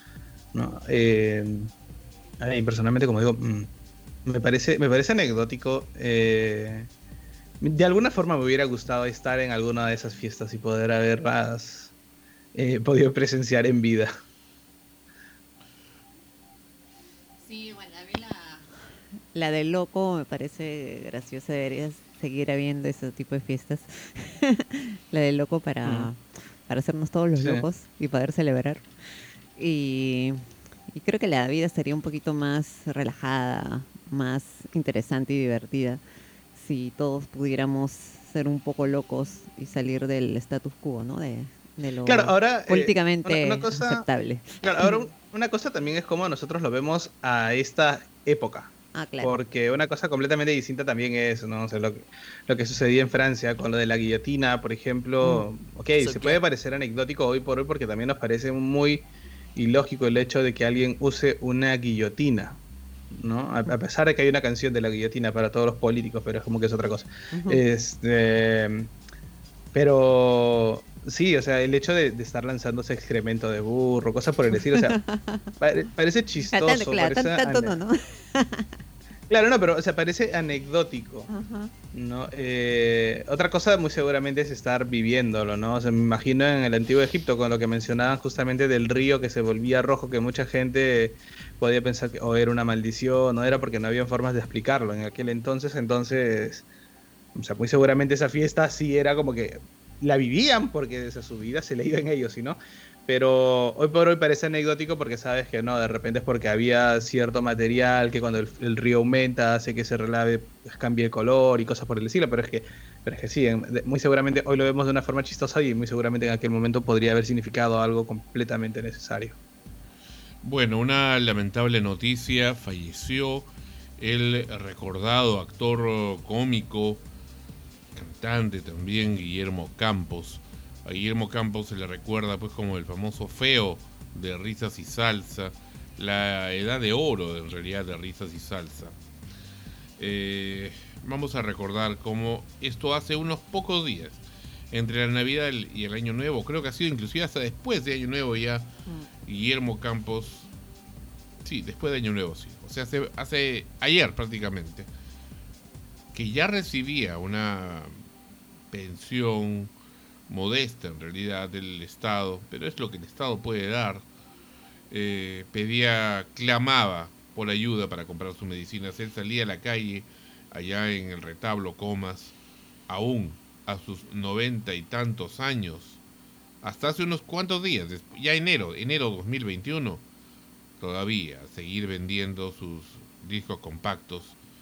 ¿no? Eh, a mí personalmente, como digo, mm, me parece, me parece anecdótico. eh, de alguna forma me hubiera gustado estar en alguna de esas fiestas y poder haberlas he podido presenciar en vida. Sí, bueno, a mí la... La del loco me parece graciosa, deberías seguir habiendo ese tipo de fiestas. la del loco para, Mm. para hacernos todos los Sí. locos y poder celebrar. Y, y creo que la vida sería un poquito más relajada, más interesante y divertida si todos pudiéramos ser un poco locos y salir del status quo, ¿no? De, de lo Claro, ahora, eh, políticamente una- una cosa- aceptable. Claro, ahora un- una cosa también es como nosotros lo vemos a esta época. Ah, claro. Porque una cosa completamente distinta también es, ¿no? O sea, lo, que- lo que sucedía en Francia con lo de la guillotina, por ejemplo. Ok, Eso se que- puede parecer anecdótico hoy por hoy porque también nos parece muy ilógico el hecho de que alguien use una guillotina. ¿no? A, a pesar de que hay una canción de la guillotina para todos los políticos, pero es como que es otra cosa. Este, pero sí, o sea, el hecho de, de estar lanzándose excremento de burro, cosas por el estilo, o sea, pare- parece chistoso. Tanto, claro, parece tanto no, ¿no? Claro, no, pero o sea, parece anecdótico. Ajá. ¿no? Eh, otra cosa muy seguramente es estar viviéndolo, ¿no? O sea, me imagino en el antiguo Egipto con lo que mencionaban justamente del río que se volvía rojo, que mucha gente podía pensar que o era una maldición, o era porque no había formas de explicarlo en aquel entonces, entonces, o sea, muy seguramente esa fiesta sí era como que la vivían porque desde su vida se le iba en ellos, ¿sí no? Pero hoy por hoy parece anecdótico porque sabes que no, de repente es porque había cierto material que cuando el, río aumenta hace que se relave, pues, cambie el color y cosas por el estilo, pero es que, pero es que sí, muy seguramente hoy lo vemos de una forma chistosa y muy seguramente en aquel momento podría haber significado algo completamente necesario. Bueno, una lamentable noticia, falleció el recordado actor cómico, cantante también, Guillermo Campos. A Guillermo Campos se le recuerda pues como el famoso feo de risas y salsa, la edad de oro en realidad de risas y salsa. Eh, vamos a recordar cómo esto hace unos pocos días, entre la Navidad y el Año Nuevo, creo que ha sido inclusive hasta después de Año Nuevo ya, Guillermo Campos, sí, después de Año Nuevo, sí, o sea, hace, hace ayer prácticamente, que ya recibía una pensión modesta en realidad del Estado, pero es lo que el Estado puede dar, eh, pedía, clamaba por ayuda para comprar sus medicinas. Él salía a la calle, allá en el retablo Comas, aún a sus noventa y tantos años, hasta hace unos cuantos días, ya enero, enero 2021, todavía seguir vendiendo sus discos compactos